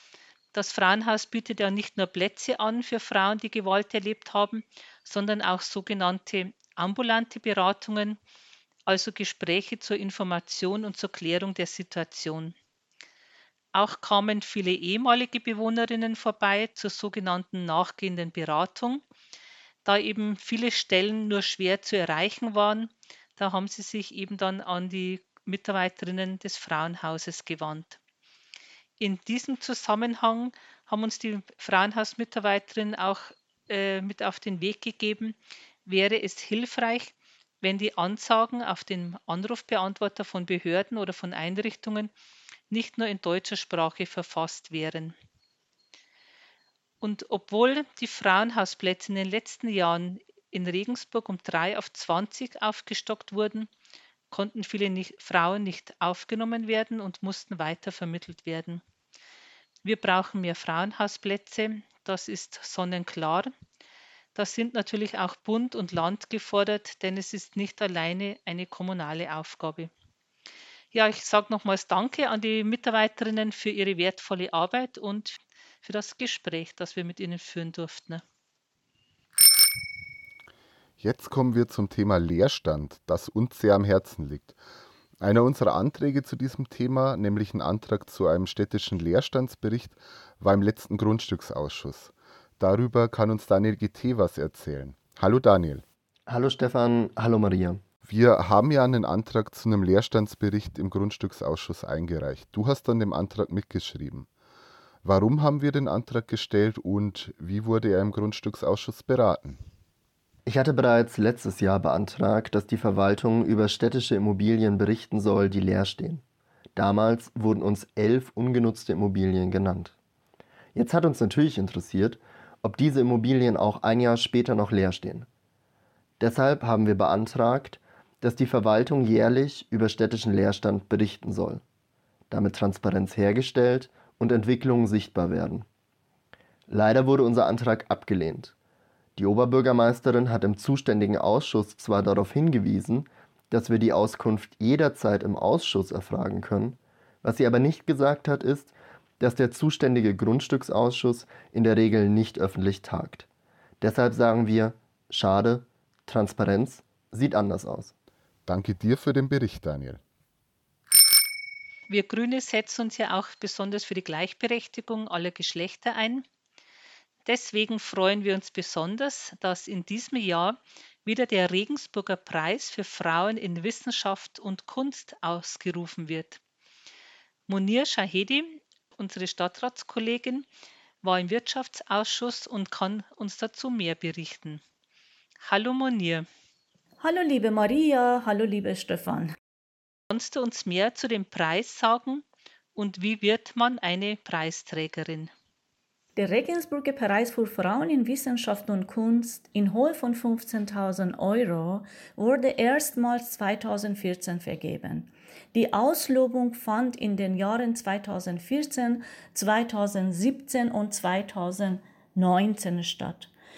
Das Frauenhaus bietet ja nicht nur Plätze an für Frauen, die Gewalt erlebt haben, sondern auch sogenannte ambulante Beratungen, also Gespräche zur Information und zur Klärung der Situation. Auch kamen viele ehemalige Bewohnerinnen vorbei zur sogenannten nachgehenden Beratung. Da eben viele Stellen nur schwer zu erreichen waren, da haben sie sich eben dann an die Mitarbeiterinnen des Frauenhauses gewandt. In diesem Zusammenhang haben uns die Frauenhausmitarbeiterinnen auch äh, mit auf den Weg gegeben, wäre es hilfreich, wenn die Ansagen auf den Anrufbeantworter von Behörden oder von Einrichtungen nicht nur in deutscher Sprache verfasst wären. Und obwohl die Frauenhausplätze in den letzten Jahren in Regensburg um drei auf 20 aufgestockt wurden, konnten viele nicht, Frauen nicht aufgenommen werden und mussten weiter vermittelt werden. Wir brauchen mehr Frauenhausplätze, das ist sonnenklar. Da sind natürlich auch Bund und Land gefordert, denn es ist nicht alleine eine kommunale Aufgabe. Ja, ich sage nochmals Danke an die Mitarbeiterinnen für ihre wertvolle Arbeit und für das Gespräch, das wir mit ihnen führen durften. Jetzt kommen wir zum Thema Leerstand, das uns sehr am Herzen liegt. Einer unserer Anträge zu diesem Thema, nämlich ein Antrag zu einem städtischen Leerstandsbericht, war im letzten Grundstücksausschuss. Darüber kann uns Daniel GT was erzählen. Hallo Daniel. Hallo Stefan, hallo Maria. Wir haben ja einen Antrag zu einem Leerstandsbericht im Grundstücksausschuss eingereicht. Du hast an dem Antrag mitgeschrieben. Warum haben wir den Antrag gestellt und wie wurde er im Grundstücksausschuss beraten? Ich hatte bereits letztes Jahr beantragt, dass die Verwaltung über städtische Immobilien berichten soll, die leer stehen. Damals wurden uns elf ungenutzte Immobilien genannt. Jetzt hat uns natürlich interessiert, ob diese Immobilien auch ein Jahr später noch leer stehen. Deshalb haben wir beantragt, dass die Verwaltung jährlich über städtischen Leerstand berichten soll, damit Transparenz hergestellt und Entwicklungen sichtbar werden. Leider wurde unser Antrag abgelehnt. Die Oberbürgermeisterin hat im zuständigen Ausschuss zwar darauf hingewiesen, dass wir die Auskunft jederzeit im Ausschuss erfragen können, was sie aber nicht gesagt hat, ist, dass der zuständige Grundstücksausschuss in der Regel nicht öffentlich tagt. Deshalb sagen wir, schade, Transparenz sieht anders aus. Danke dir für den Bericht, Daniel. Wir Grüne setzen uns ja auch besonders für die Gleichberechtigung aller Geschlechter ein. Deswegen freuen wir uns besonders, dass in diesem Jahr wieder der Regensburger Preis für Frauen in Wissenschaft und Kunst ausgerufen wird. Munir Shahedi, unsere Stadtratskollegin, war im Wirtschaftsausschuss und kann uns dazu mehr berichten. Hallo Munir. Hallo liebe Maria, hallo liebe Stefan. Kannst du uns mehr zu dem Preis sagen und wie wird man eine Preisträgerin? Der Regensburger Preis für Frauen in Wissenschaft und Kunst in Höhe von 15.000 Euro wurde erstmals 2014 vergeben. Die Auslobung fand in den Jahren 2014, 2017 und 2019 statt.